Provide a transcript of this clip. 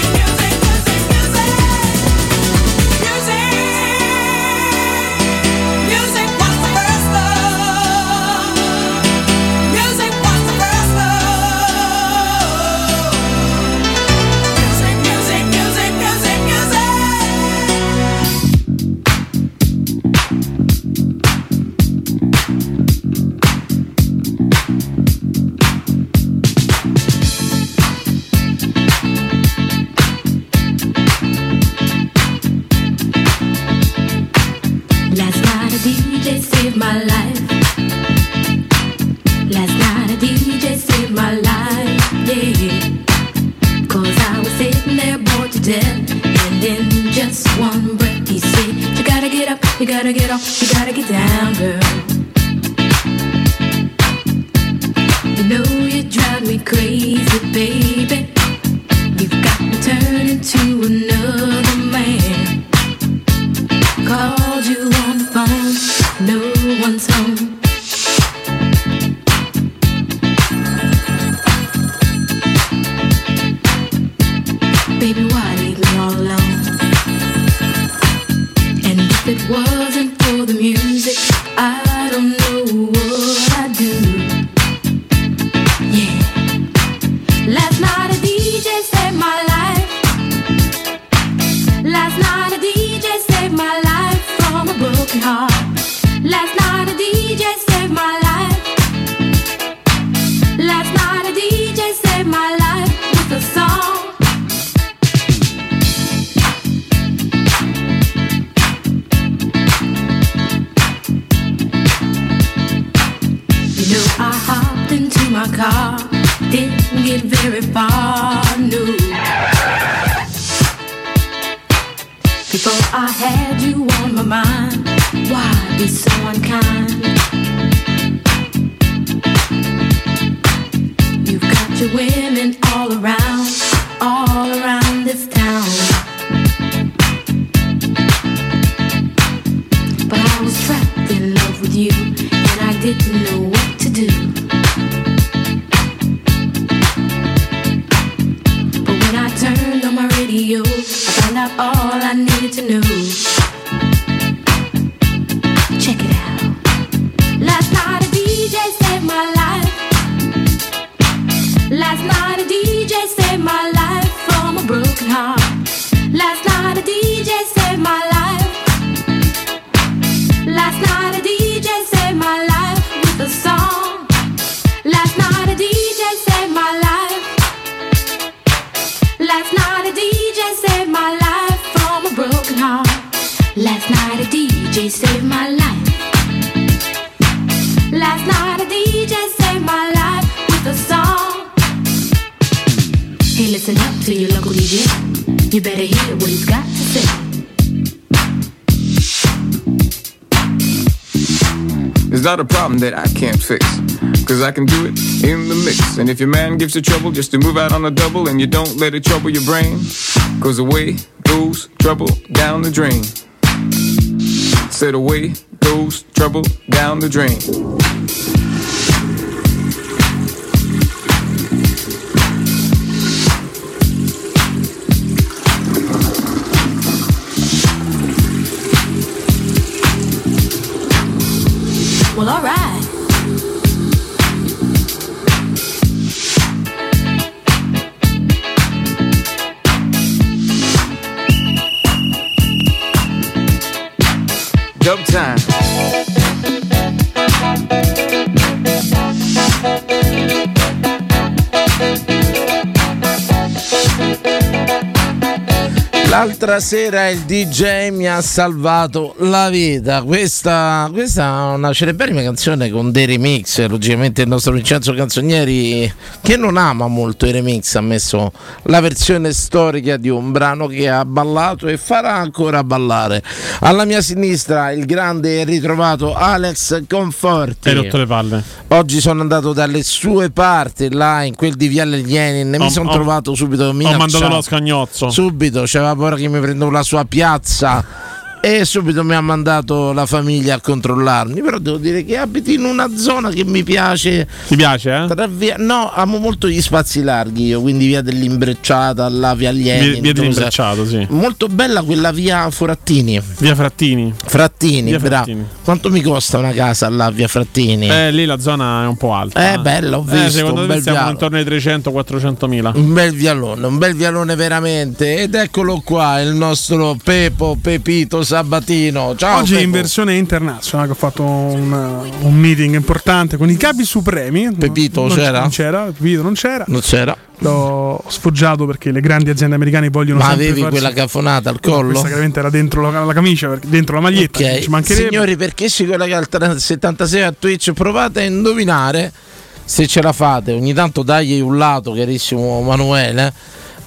a DJ saved my life, yeah. Cause I was sitting there bored to death. And in just one breath, he said, You gotta get up, you gotta get off, you gotta get down, girl. You know you drive me crazy, baby. You've got me turning to another man. Called you on the phone, no one's home. Baby, why leave me all alone? And if it wasn't for the music, I don't know what I'd do. Yeah. Last night a DJ saved my life. Last night a DJ saved my life from a broken heart. Last night a DJ saved my life. Last night a DJ saved my life with a song. You know, I hopped into my car, didn't get very far, no. Before I had you on my mind, why be so unkind? You've got your women all around, all around this town. But I was trapped in love with you, and I didn't know what to do. But when I turned on my radio, I found out all I needed to know. Check it out. Last night a DJ saved my life. Last night a DJ saved my life from a broken heart. Last night a DJ saved my life. Last night a DJ saved my life with a song. Last night a DJ saved my life. Last night a DJ saved my life from a broken heart. Last night a DJ saved my life. Last night a DJ saved my life with a song. Hey, listen up to your local DJ. You better hear what he's got to say. It's not a problem that I can't fix. Cause I can do it in the mix. And if your man gives you trouble just to move out on the double and you don't let it trouble your brain, cause away goes trouble down the drain. Said away goes trouble down the drain. Well, alright. Dub time. L'altra sera il DJ mi ha salvato la vita. Questa, questa è una celeberrima canzone con dei remix. Logicamente il nostro Vincenzo Canzonieri, che non ama molto i remix, ha messo la versione storica di un brano che ha ballato e farà ancora ballare. Alla mia sinistra il grande e ritrovato Alex Conforti. Hai rotto le palle. Oggi sono andato dalle sue parti, là in quel di Viale Lienin, e Ho- mi sono ho- trovato subito Ho mandato minacciato. lo scagnozzo. Subito c'era paura che mi prendevo la sua piazza. E subito mi ha mandato la famiglia a controllarmi. Però devo dire che abiti in una zona che mi piace. Ti piace, eh? Tra via- no, amo molto gli spazi larghi io, quindi via dell'imbrecciata, la via Alieni. Via, dove sa- via dell'imbrecciato, sì. Molto bella quella via Forattini. Via Frattini. Frattini, Via bra- Frattini. Quanto mi costa una casa là, via Frattini? Eh, lì la zona è un po' alta. Eh, bella, ho visto, secondo un me bel siamo piano. intorno ai 300-400 mila. Un bel vialone, un bel vialone veramente. Ed eccolo qua, il nostro Pepo Pepito Sabatino. Ciao. Oggi Pepo. in versione internazionale che ho fatto un, un meeting importante con i capi supremi. Pepito Non- c'era? Non c'era, Pepito non c'era. Non c'era. L'ho sfoggiato perché le grandi aziende americane vogliono Ma sempre avevi farsi- quella cafonata al Questa collo? chiaramente era dentro la, la camicia, perché- dentro la maglietta. Ok. Ci mancherebbe. Signori, perché si collega al 76 a Twitch? Provate a indovinare se ce la fate, ogni tanto dagli un lato, carissimo Manuele,